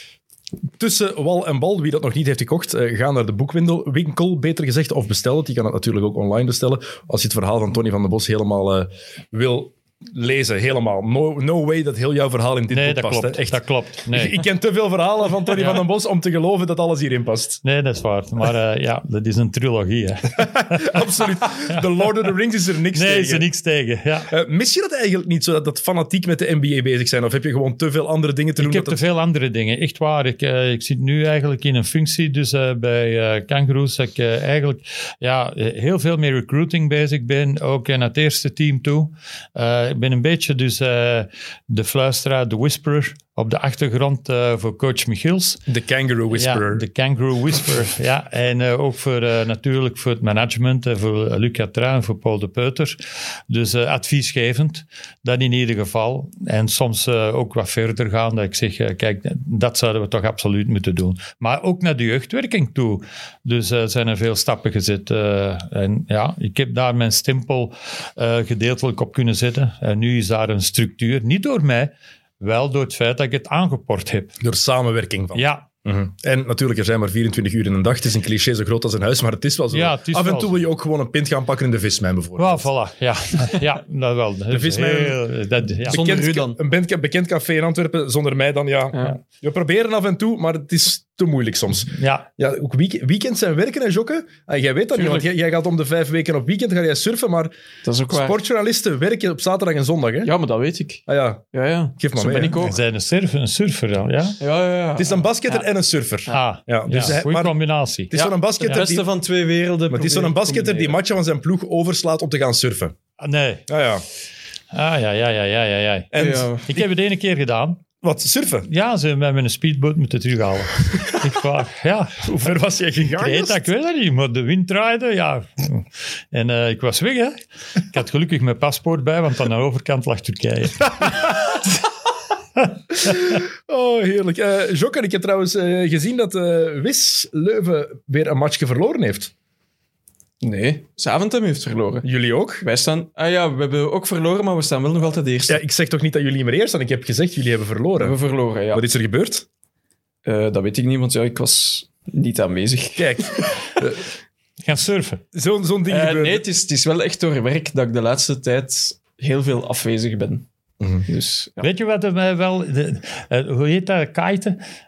Tussen wal en bal, wie dat nog niet heeft gekocht, eh, ga naar de boekwinkel, winkel, beter gezegd, of bestel het. Je kan het natuurlijk ook online bestellen. Als je het verhaal van Tony van den Bos helemaal eh, wil lezen, helemaal. No, no way dat heel jouw verhaal in dit Nee, boek dat past. klopt. hè. Echt. Dat klopt. Nee. Ik ken te veel verhalen van Tony Ja. van den Bos om te geloven dat alles hierin past. nee, dat is waar. Maar eh, ja, dat is een trilogie. Hè. Absoluut. The Lord of the Rings is er niks Nee, tegen. is er niks tegen. Ja. Eh, mis je dat eigenlijk niet, zo dat, dat fanatiek met de NBA bezig zijn? Of heb je gewoon te veel andere dingen te doen? Ik heb dat te veel andere dingen. Echt waar. Ik, eh, ik zit nu eigenlijk in een functie dus, eh, bij eh Kangaroos. Dat ik eigenlijk ja, heel veel met recruiting bezig ben. Ook naar het eerste team toe. Ik ben een beetje dus eh, de fluisteraar, de whisperer op de achtergrond eh, voor coach Michiels. De Kangaroo Whisperer. Ja, de Kangaroo Whisperer. ja, en eh, ook voor, eh, natuurlijk voor het management, voor Luc Catrin en voor Paul de Peuter. Dus adviesgevend, dat in ieder geval. En soms ook wat verder gaan, dat ik zeg, kijk, dat zouden we toch absoluut moeten doen. Maar ook naar de jeugdwerking toe. Dus zijn er veel stappen gezet. en ja, ik heb daar mijn stempel gedeeltelijk op kunnen zetten. En nu is daar een structuur, niet door mij, wel door het feit dat ik het aangeport heb. Door samenwerking van. Ja, Mhm. En natuurlijk, er zijn maar 24 uur in een dag. Het is een cliché zo groot als een huis, maar het is wel zo. Ja, is Af en toe wil je ook gewoon een pint gaan pakken in de vismijn bijvoorbeeld. Well, voilà. Ja, ja dat wel. De vismijn- dat, ja. Zonder Bekend- u dan. Een bekend, bekend café in Antwerpen, zonder mij dan, ja. Ja. We proberen af en toe, maar het is te moeilijk soms. ja, Ja, ook week- weekends zijn werken en jokken. Ah, jij weet dat niet, want jij, jij gaat om de vijf weken op weekend ga jij surfen, maar Dat is ook waar. sportjournalisten werken op zaterdag en zondag. Hè? Ja, maar dat weet ik. Ah, ja. Ja, ja. Geef maar Zo mee, ben ik ook. zijn een surfer, een surfer dan, ja? Ja, ja, ja. Het is een basketter Ja. en een surfer. Ah, Ja, dus hij- goede combinatie. Het is Ja, zo'n Het basketter, beste die, van twee werelden. maar het is zo'n basketter die matchen van zijn ploeg overslaat om te gaan surfen. Ah, nee. Ja, ja. Ah, ja, ja, ja, ja, ja, ja. En Ja. Ik heb het ene keer gedaan. Wat, surfen? Ja, ze hebben mij met een speedboot moeten terughalen. ik ja. Hoe ver was jij gegaan? Dat, ik weet dat niet, maar de wind draaide, ja. En eh, ik was weg, hè. Ik had gelukkig mijn paspoort bij, want aan de overkant lag Turkije. Oh, heerlijk. Eh Jokker, ik heb trouwens eh, gezien dat eh Wis Leuven weer een matchje verloren heeft. Nee, Zaventem heeft verloren. Jullie ook? Wij staan... Ah ja, we hebben ook verloren, maar we staan wel nog altijd eerst. Ja, ik zeg toch niet dat jullie maar eerst staan. Ik heb gezegd, jullie hebben We verloren. hebben verloren, ja. Wat is er gebeurd? Eh, dat weet ik niet, want ja, ik was niet aanwezig. Kijk, Gaan surfen. zo'n zo'n ding Eh, gebeurt. nee, het is, het is wel echt door werk dat ik de laatste tijd heel veel afwezig ben. Mhm. Dus ja. Weet je wat er mij wel... de- eh, hoe heet dat? Kiten?